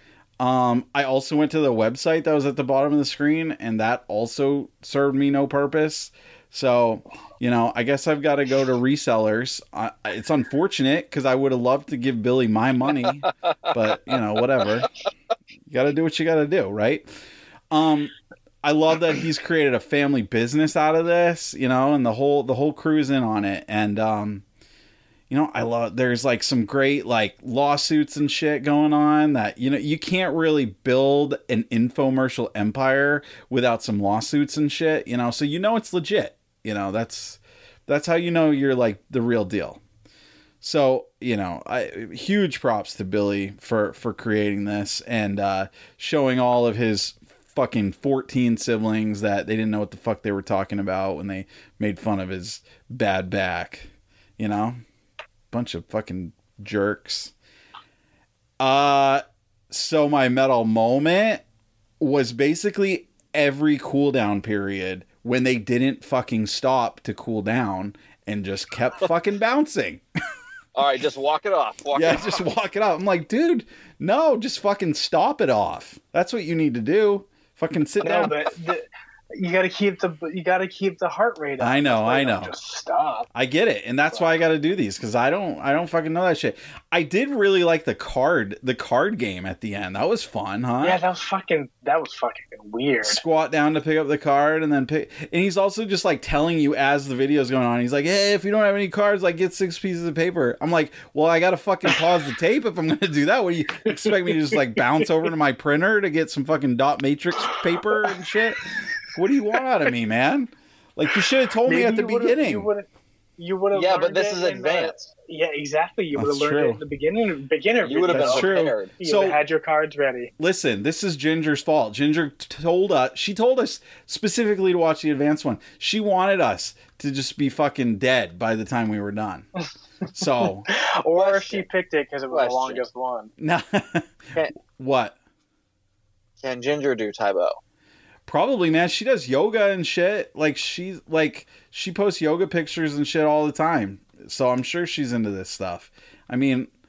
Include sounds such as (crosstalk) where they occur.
Um, I also went to the website that was at the bottom of the screen, and that also served me no purpose. So, you know, I guess I've got to go to resellers. I, it's unfortunate because I would have loved to give Billy my money, but you know, whatever. You got to do what you got to do, right? Um, I love that he's created a family business out of this, you know, and the whole the whole crew's in on it. And um, you know, I love there's like some great like lawsuits and shit going on that you know you can't really build an infomercial empire without some lawsuits and shit, you know. So you know it's legit. You know, that's that's how you know you're like the real deal. So you know, I, huge props to Billy for for creating this and uh, showing all of his fucking 14 siblings that they didn't know what the fuck they were talking about when they made fun of his bad back. You know, bunch of fucking jerks. Uh, so my metal moment was basically every cooldown period when they didn't fucking stop to cool down and just kept (laughs) fucking bouncing. All right, just walk it off. Walk Yeah, it off. just walk it off. I'm like, dude, no, just fucking stop it off. That's what you need to do. Fucking sit No, down. but the, you got to keep the you got to keep the heart rate up. I know, I know. Just stop. I get it, and that's why I got to do these because I don't, I don't fucking know that shit. I did really like the card, the card game at the end. That was fun, huh? Yeah, that was fucking that was fucking weird. Squat down to pick up the card, and then pick. And he's also just like telling you as the video's going on. He's like, "Hey, if you don't have any cards, like get six pieces of paper." I'm like, "Well, I got to fucking pause the tape if I'm gonna do that. What do you expect me to just like bounce over to my printer to get some fucking dot matrix paper and shit? What do you want out of me, man? Like you should have told me at the you beginning." You would have. You would have. Yeah, but this is advanced. yeah, exactly. You would have That's learned true. it in the beginning. Beginner. You would have been true. prepared. You So- so, had your cards ready. listen, this is Ginger's fault. Ginger told us, she told us specifically to watch the advanced one. She wanted us to just be fucking dead by the time we were done. (laughs) So, Or Question. she picked it because it was the longest one. (laughs) no, Okay. what? Can Ginger do Tae Bo? Probably, man. She does yoga and shit. Like she's like she posts yoga pictures and shit all the time. So I'm sure she's into this stuff. I mean,